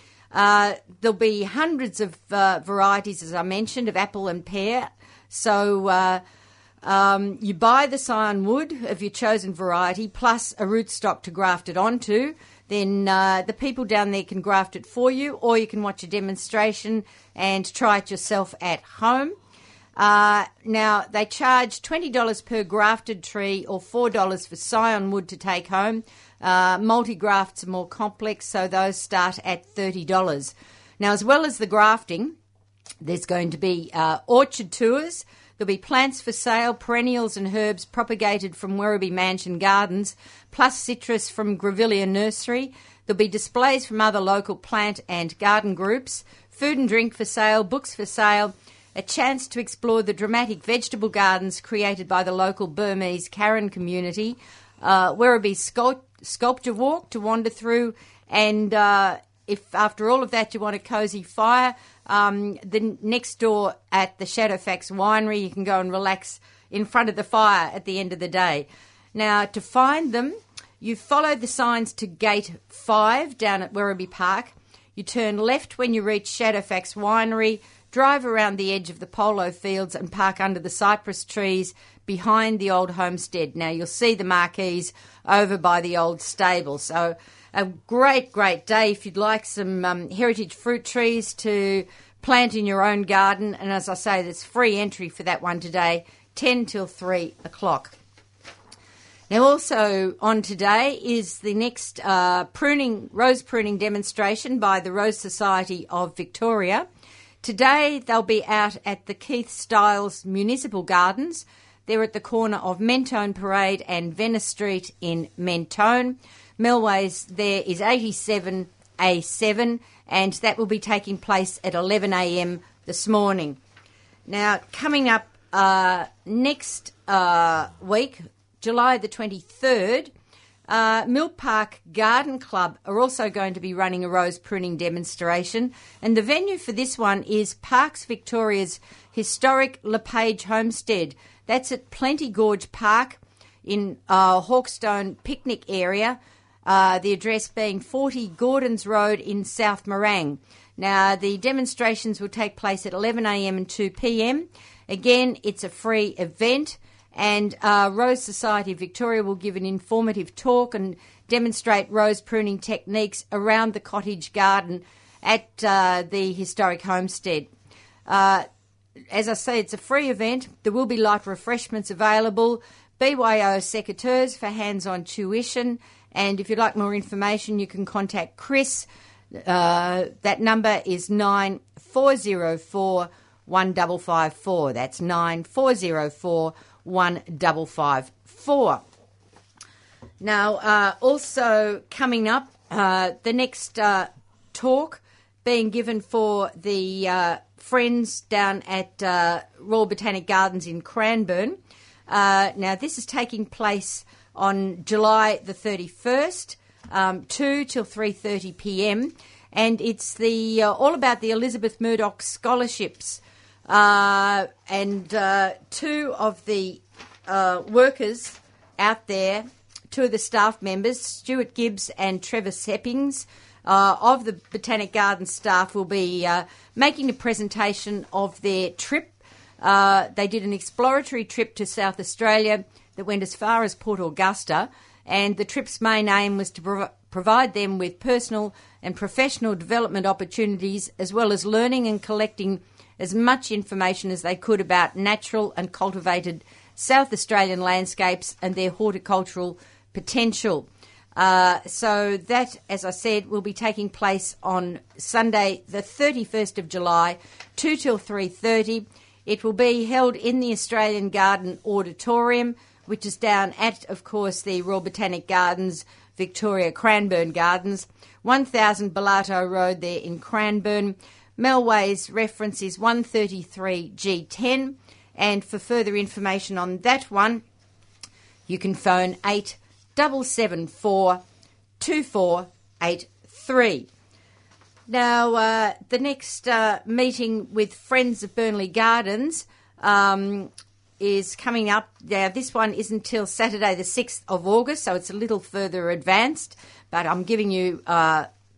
Uh, there'll be hundreds of uh, varieties, as I mentioned, of apple and pear. So uh, um, you buy the scion wood of your chosen variety plus a rootstock to graft it onto. then uh, the people down there can graft it for you, or you can watch a demonstration and try it yourself at home. Uh, now, they charge $20 per grafted tree or $4 for scion wood to take home. Uh, Multi grafts are more complex, so those start at $30. Now, as well as the grafting, there's going to be uh, orchard tours. There'll be plants for sale, perennials and herbs propagated from Werribee Mansion Gardens, plus citrus from Grevillea Nursery. There'll be displays from other local plant and garden groups, food and drink for sale, books for sale, a chance to explore the dramatic vegetable gardens created by the local Burmese Karen community, uh, Werribee sculpt- Sculpture Walk to wander through, and uh, if after all of that you want a cosy fire, um, the next door at the Shadowfax Winery, you can go and relax in front of the fire at the end of the day. Now, to find them, you follow the signs to Gate 5 down at Werribee Park. You turn left when you reach Shadowfax Winery, drive around the edge of the polo fields and park under the cypress trees behind the old homestead. Now, you'll see the marquees over by the old stable. So, a great, great day if you'd like some um, heritage fruit trees to plant in your own garden. And as I say, there's free entry for that one today, 10 till 3 o'clock. Now, also on today is the next uh, pruning, rose pruning demonstration by the Rose Society of Victoria. Today they'll be out at the Keith Stiles Municipal Gardens. They're at the corner of Mentone Parade and Venice Street in Mentone. Melways there is 87A7, and that will be taking place at 11am this morning. Now, coming up uh, next uh, week, July the 23rd, uh, Mill Park Garden Club are also going to be running a rose pruning demonstration, and the venue for this one is Parks Victoria's historic LePage Homestead. That's at Plenty Gorge Park in uh, Hawkstone Picnic Area. Uh, the address being 40 Gordons Road in South Morang. Now, the demonstrations will take place at 11am and 2pm. Again, it's a free event, and uh, Rose Society of Victoria will give an informative talk and demonstrate rose pruning techniques around the cottage garden at uh, the historic homestead. Uh, as I say, it's a free event. There will be light refreshments available. BYO secateurs for hands on tuition. And if you'd like more information, you can contact Chris. Uh, that number is 9404 1554. That's 9404 1554. Now, uh, also coming up, uh, the next talk being given for the uh, friends down at uh, Royal Botanic Gardens in Cranbourne. Uh, now, this is taking place on July the 31st, um, 2 till 3:30 p.m. And it's the uh, all about the Elizabeth Murdoch scholarships, uh, and uh, two of the uh, workers out there, two of the staff members, Stuart Gibbs and Trevor Seppings. uh, of the Botanic Garden staff will be uh, making a presentation of their trip. Uh, they did an exploratory trip to South Australia that went as far as Port Augusta, and the trip's main aim was to prov- provide them with personal and professional development opportunities, as well as learning and collecting as much information as they could about natural and cultivated South Australian landscapes and their horticultural potential. Uh, so that, as I said, will be taking place on Sunday, the 31st of July, 2 till 3.30. It will be held in the Australian Garden Auditorium, which is down at, of course, the Royal Botanic Gardens, Victoria Cranbourne Gardens, 1000 Bellato Road there in Cranbourne. Melway's reference is 133G10. And for further information on that one, you can phone 8774 2483. Now, uh, the next uh, meeting with Friends of Burnley Gardens um, is coming up. Now, this one is until Saturday, the 6th of August, so it's a little further advanced, but I'm giving you uh,